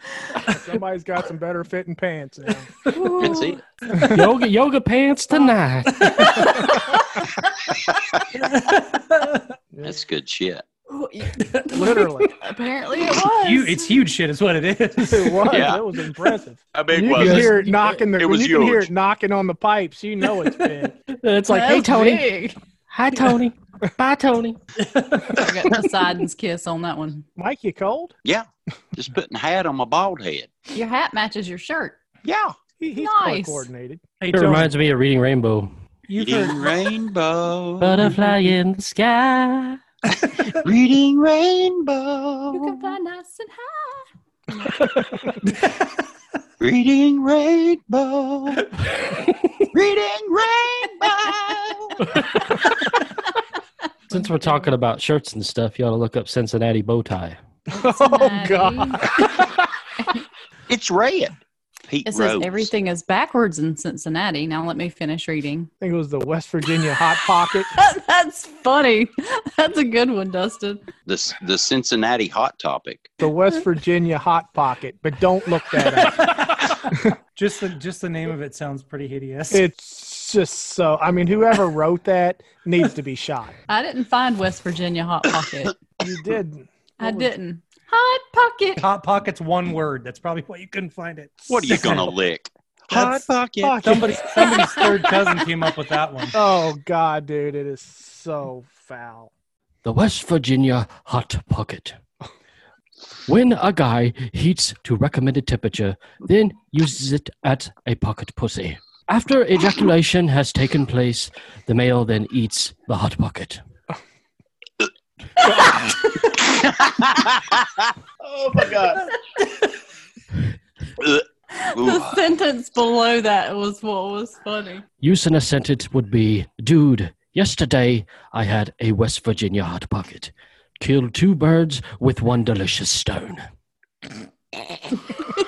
Somebody's got some better fitting pants now. That's Oh, it. yoga yoga pants tonight That's good shit. Literally. Apparently it was. You, it's huge shit. Is what it is. It was. Yeah. It was impressive. I you can hear it knocking the It was you can hear huge. it knocking on the pipes. You know it's big. it's like That hey was tony big. hi tony bye tony I got Poseidon's kiss on that one. Mike, you cold? Just putting a hat on my bald head. Your hat matches your shirt. Yeah. He, he's Nice. color coordinated. Hey, it Tony, reminds me of reading rainbow you've Reading heard, rainbow. Butterfly in the sky. Reading rainbow. You can fly nice and high. Reading rainbow. Reading rainbow. Since we're talking about shirts and stuff, you ought to look up Cincinnati bow tie. Oh God. It's red. Pete It says Rose. everything is backwards in Cincinnati. Now let me finish reading. I think it was the West Virginia Hot Pocket. That's funny. That's a good one, Dustin. The, the Cincinnati hot topic. The West Virginia Hot Pocket. But don't look that up. just the just the name of it sounds pretty hideous. It's just so. I mean, whoever wrote that needs to be shot. I didn't find West Virginia Hot Pocket. You did. I didn't. Hot Pocket. Hot pocket's one word. That's probably why you couldn't find it. What are you going to lick? Hot That's- pocket. Fuck Somebody, it. somebody's third cousin came up with that one. Oh God, dude, it is so foul. The West Virginia Hot Pocket. When a guy heats to recommended temperature, then uses it at a pocket pussy. After ejaculation has taken place, the male then eats the hot pocket. oh my god. Ooh. The sentence below that was what was funny. Use in a sentence would be Dude, yesterday I had a West Virginia hot pocket. Killed two birds with one delicious stone.